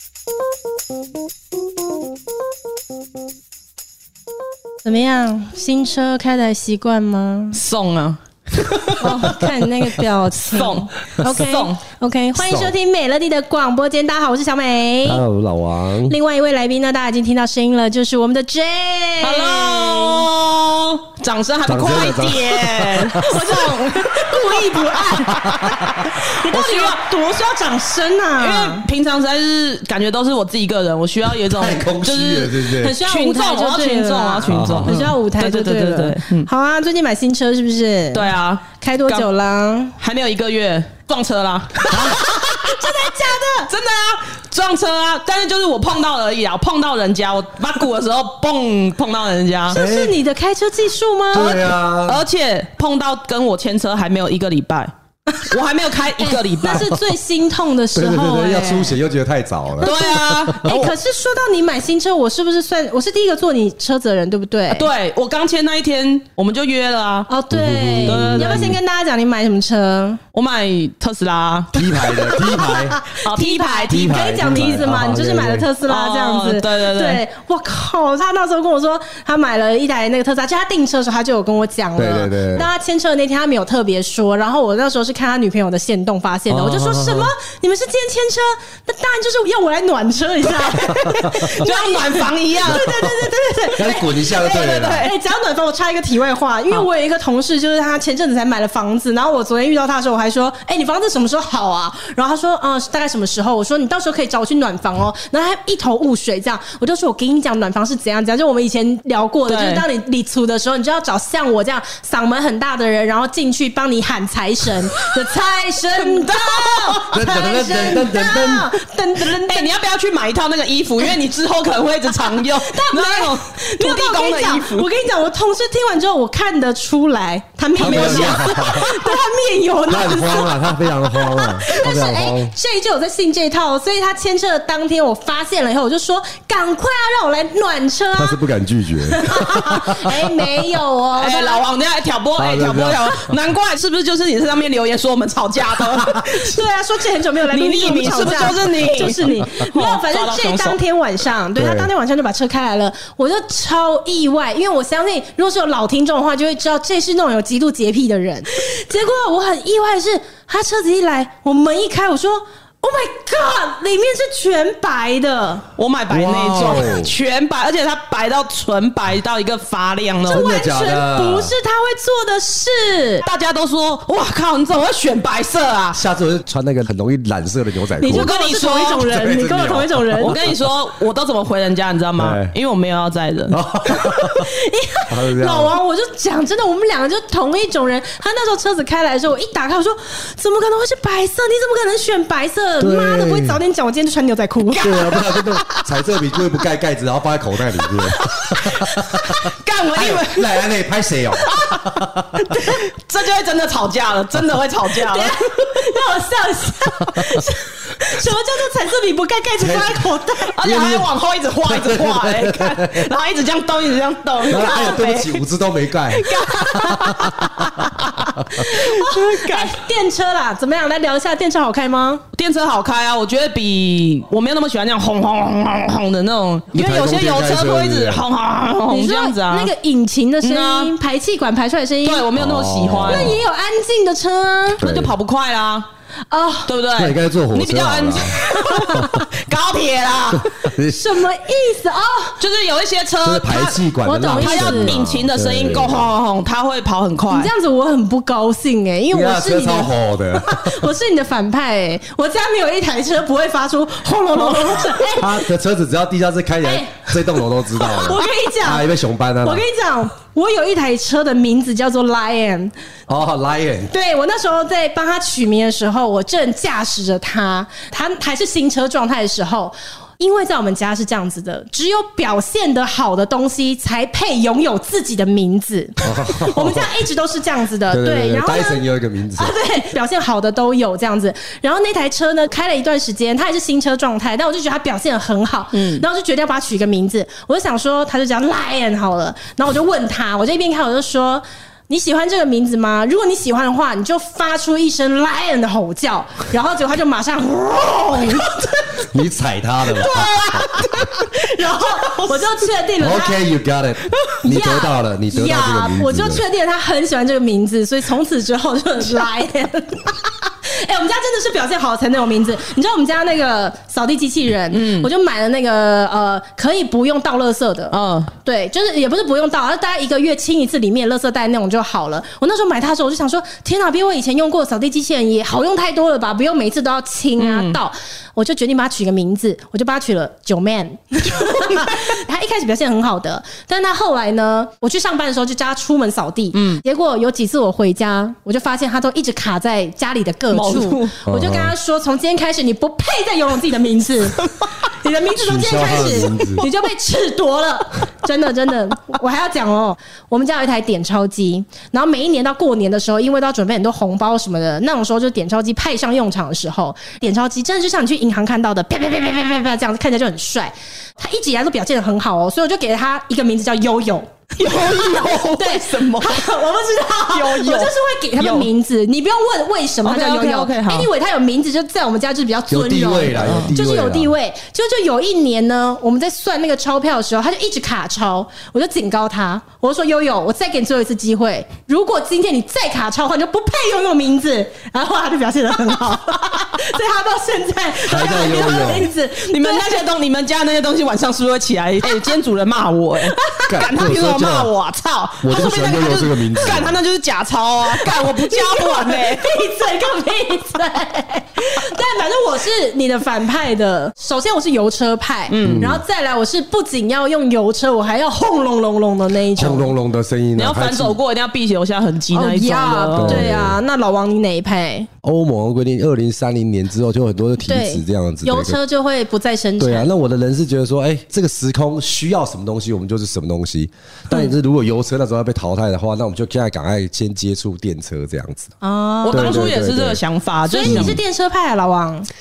怎么样？新车开的习惯吗？送啊，哦，看你那个表情。送 OK 送 OK，欢迎收听美乐蒂的广播间。大家好，我是小美。 Hello，老王，另外一位来宾呢，大家已经听到声音了，就是我们的 J。 ，Hello，掌声还不快点！我 想故意不按，你到底有多需要掌声因啊？为平常实在是感觉都是我自己个人，我需要有一种太空就虚了，对是不对很？需要群舞众，台我就要对群了众，我要啦，群众，很需要舞台就啊对对对对了对，嗯，好啊，最近买新车是不是？对，啊，开多久啦？还没有一个月撞车啦， 真的假的？真的啊，撞车啊，但是就是我碰到而已啊，我碰到人家，我把鼓的时候嘣碰到人家，这是你的开车技术吗？哎对啊，而且碰到跟我牵车还没有一个礼拜，我还没有开一个礼 拜那。是最心痛的对时对对候哎、对，要出血又觉得太早 了。对啊，哎、可是说到你买新车，我是不是算我是第一个坐你车子的人，对不啊对？对我刚签那一天我们就约了啊，哦，对，对你要不要先跟大家讲你买什么车？我买特斯拉啊第一排的，第一排，哦 T 牌 T 牌啊可以讲梯子吗？ T 牌你就是买了特斯拉这样子，哦对对对对，我靠！他那时候跟我说，他买了一台那个特斯拉，就他订车的时候他就有跟我讲了。对对对那他签车的那天他没有特别说，然后我那时候是看他女朋友的线动发现的，哦我就说哦哦什么你们是今天签车？那当然就是要我来暖车一下， 就像暖房一 样。对对对对对对。让你滚一下就对了啦。哎、讲到暖房，我插一个题外话，因为我有一个同事，就是他前阵子才买了房子，然后我昨天遇到他的时候，我还说，哎、你房子什么时候好啊？然后他说，嗯、大概什么时候？我说你到时候可以找我去暖房哦。然后他一头雾水，这样，我就说我给你讲暖房是怎样怎样，就我们以前聊过的，就对是当你立储的时候，你就要找像我这样嗓门很大的人，然后进去帮你喊财 神的财神到，噔噔财神到，噔噔噔噔噔噔噔哎，噔。你要不要去买一套那个衣服？因为你之后可能会一直常 用， 没那有种没有土地但我公跟的你衣讲，服我。跟你讲，我同事听完之后，我看得出来，他 面没有他想没有， 对他面有他很难。慌啊，他非常的慌啊，他但非是常哎、慌。这一就有在信这一套，所以他牵车的当天，我发现了以后，我就说赶快啊，让我来暖车他啊！是不敢拒绝， 哎、没有哦， 哎，老王，你要来挑拨，哎，啊挑拨对对挑 拨，难怪是不是就是你在上面留言说我们吵架的？ 对啊，说这很久没有来录你音，匿名我们吵架是不是就是你哦就是 你。没有，反正抓到这凶手当天晚上，对对他当天晚上就把车开来了，我就超意外，因为我相信如果是有老听众的话，就会知道这是那种有极度洁癖的人。结果我很意外的是，他车子一来，我门一开，我说 “Oh my god”，里面是全白的，我买白内哇哦装，全白，而且它白到纯白到一个发亮那这种。的完全假的不是他会做的事。大家都说，哇靠，你怎么会选白色啊？下次我就穿那个很容易染色的牛仔裤。你 就跟跟我你是同一种说人，你跟我同一种人，我跟你说，我都怎么回人家，你知道吗哎？因为我没有要载人，哦他是这样 老王，我就讲真的，我们两个就同一种人。他那时候车子开来的时候，我一打开，我说怎么可能会是白色？你怎么可能选白色？对妈的，不会早点讲，我今天就穿牛仔 裤。对啊，不然就那种彩色笔就会不盖盖子，然后放在口袋里面。干我哎以呦为来来来，拍谁哦？这就会真的吵架 了，真的会吵架啊了。让我笑一笑，什么叫做彩色笔不盖盖子放在口袋？而且还往后一直画，一直 画，哎，看，然后一直这样动，一直这样动，然后 哎呦，靠对北不起， 五只都没盖。哎，电车啦，怎么样？来聊一下电车好开吗？电车好开啊，我觉得比我没有那么喜欢那样轰轰轰轰轰的那种，你因为有些油车会一直轰轰轰你轰说这样子啊。那个引擎的声嗯音，排气管排出来的声音，对我没有哦那么喜欢，啊那也有安静的车啊。对那就跑不快啦，哦，对不对？那你该坐火你比车啊较好安了 静，高铁啦，什么意思？哦，就是有一些就是车排气管我的懂浪它，声它啊，要引擎的声音对够轰轰轰，它会跑很快你这。样子我很不高兴哎，因为我呀是啊车你超的。好的， 我是你的反派哎、我家没有一台车不会发出轰隆隆隆的声音。哎他的车子只要地下室开起来哎，这栋楼都知道了。 我跟你讲啊，因为熊班啊，我跟你讲，我有一台车的名字叫做 Lion。哦，Lion，对我那时候在帮他取名的时候，我正驾驶着它，它还是新车状态的时候。因为在我们家是这样子的，只有表现的好的东西才配拥有自己的名字。我们家一直都是这样子的，哦对对对呃然后呢，Dyson 也有一个名字 啊，，对，表现好的都有这样子。然后那台车呢，开了一段时间，它还是新车状态，但我就觉得它表现得很好，嗯，然后我就决定要把它取一个名字。我就想说，它就叫 Lion 好了。然后我就问他，我这边看我就说。你喜欢这个名字吗？如果你喜欢的话，你就发出一声 lion 的吼叫，然后结果他就马上，嗡你踩他的嘛。啊然后我就确定了他 OK，you got it，你 得到了，你得到这个呀名字，我就确定他很喜欢这个名字，所以从此之后就来。 哎、我们家真的是表现好才能有名字。你知道我们家那个扫地机器人，我就买了那个呃，可以不用倒垃圾的， 嗯，对，就是也不是不用倒，而大概一个月清一次里面垃圾袋那种就好了。我那时候买它的时候，我就想说，天哪，比我以前用过的扫地机器人也好用太多了吧，不用每次都要清啊倒。我就决定把它取个名字，我就把它取了九 man。他一开始表现很好的，但他后来呢，我去上班的时候就叫他出门扫地，嗯，结果有几次我回家，我就发现他都一直卡在家里的各某处处，我就跟他说，从今天开始你不配再拥有自己的名字。你的名字从今天开取消始他的名字， 你就被褫夺了， 真的真的，我还要讲哦，我们家有一台点钞机，然后每一年到过年的时候，因为都要准备很多红包什么的，那种时候就点钞机派上用场的时候，点钞机真的就像你去银行看到的，啪啪啪啪啪啪啪这样子，看起来就很帅。他一直以来都表现的很好哦，所以我就给他一个名字叫悠悠。有 有对为什么？ 我不知道， 悠我悠就是会给他们名字，你不用问为什么他叫悠悠。 OK，OK，OK，好 anyway，他有名字就在我们家就是比较尊有荣，地位啦，有地位，嗯就是有地。位。就就有一年呢，我们在算那个钞票的时候，他就一直卡钞，我就警告他，我就说悠悠，我再给你最后一次机会，如果今天你再卡钞的话，你就不配拥有名字。然后他就表现的很好，所以他到现在还叫悠悠没有名字。 你们对那些东，你们家那些东西晚上是不是会起 来？哎、今天主人骂我、哎，干干他凭什么骂我、啊？操！我他都说喜不定欢那悠他悠就是这个名字干他那就是假钞 啊！干哎我不加不完呢、 闭嘴，给我闭嘴！但反正我是你的反派的。首先我是油车派，嗯，然后再来我是不仅要用油车，我还要轰隆隆隆的那一轰种。隆隆的声音啊，你要反走过，一定要必留下痕迹那一种哦的呀哦。对啊，那老王你哪一派？欧盟规定，二零三零年之后就有很多的停对止这样子的一个油车就会不再生对啊，产。那我的人是觉得说，哎、这个时空需要什么东西，我们就是什么东西。但你是如果油车那时候要被淘汰的话，那我们就现在赶快先接触电车这样子。哦，我当初也是这对对个对想法，所就以是你是电车派啊，老王。